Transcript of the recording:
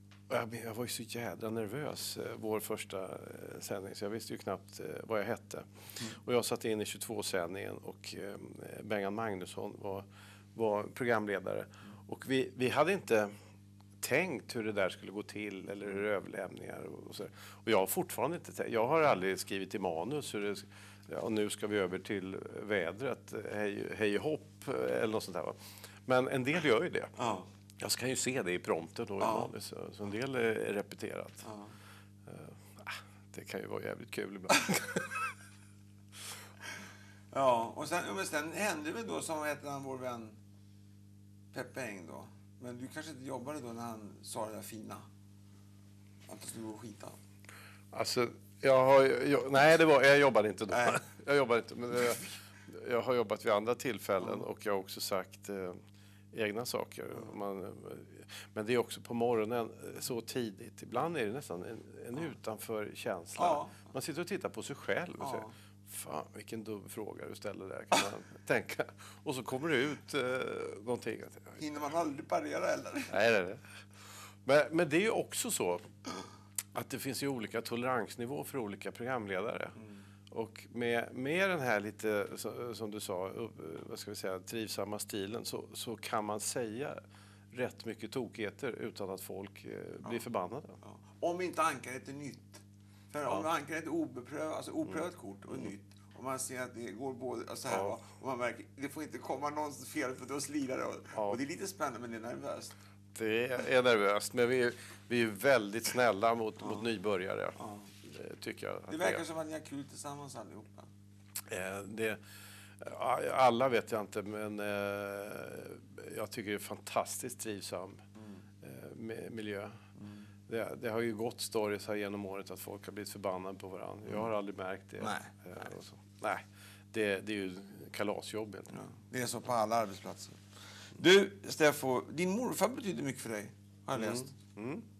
Jag, var ju så jädra nervös eh, vår första eh, sändning så jag visste ju knappt eh, vad jag hette. Och jag satt in i 22-sändningen och Bengan Magnusson var, var programledare. Och vi, vi hade inte tänkt hur det där skulle gå till eller hur överlämningar och, så. Och jag har fortfarande inte tänkt. Jag har aldrig skrivit i manus hur det, ja, och nu ska vi över till vädret, hej, hej hopp eller något sånt där. Men en del gör ju det. Ja. Jag kan ju se det i prompten och i Ja. manus, så, en del är repeterat. Ja. Ah, Det kan ju vara jävligt kul ibland. Ja, och sen, men sen hände det då, som heter han, vår vän Peppe Eng då. Men du kanske inte jobbade då när han sa det där fina? Att du skulle gå och skita? Alltså, jag har, jag, nej, det var, jag jobbade inte då. Nej. Jag jobbade inte, men jag, jag har jobbat vid andra tillfällen och jag har också sagt eh, egna saker. Man, men det är också på morgonen eh, så tidigt. Ibland är det nästan en, en utanför-känsla. Ja. Man sitter och tittar på sig själv och Ja. säger Fan, vilken dum fråga du ställer där, kan man tänka. Och så kommer det ut eh, någonting. Hinner man aldrig parera eller? Nej, det är det. Men, men det är ju också så att det finns ju olika toleransnivå för olika programledare. Och med, med den här lite, som du sa, vad ska vi säga, trivsamma stilen så, så kan man säga rätt mycket tokigheter utan att folk eh, blir förbannade. Ja. Om inte ankaret är nytt. För om ankaret är obeprövat, alltså oprövat kort och nytt och man ser att det går både så här, Ja. och man märker det får inte komma någonstans fel för då slirar det. Ja. och det är lite spännande men det är nervöst. Det är nervöst, men vi är, vi är väldigt snälla mot, mot nybörjare. Det tycker jag. Det verkar som att ni har kul tillsammans allihopa. Eh, Det, alla vet jag inte, men eh, jag tycker det är fantastiskt trivsam eh, mi- miljö. Det, det har ju gått stories här genom året att folk har blivit förbannade på varandra. Jag har aldrig märkt det. Nej, Eh. Nej. Det, det är ju kalasjobb Ja, det är så på alla arbetsplatser. Du, Steffo, din morfar betyder mycket för dig, har jag läst. Mm.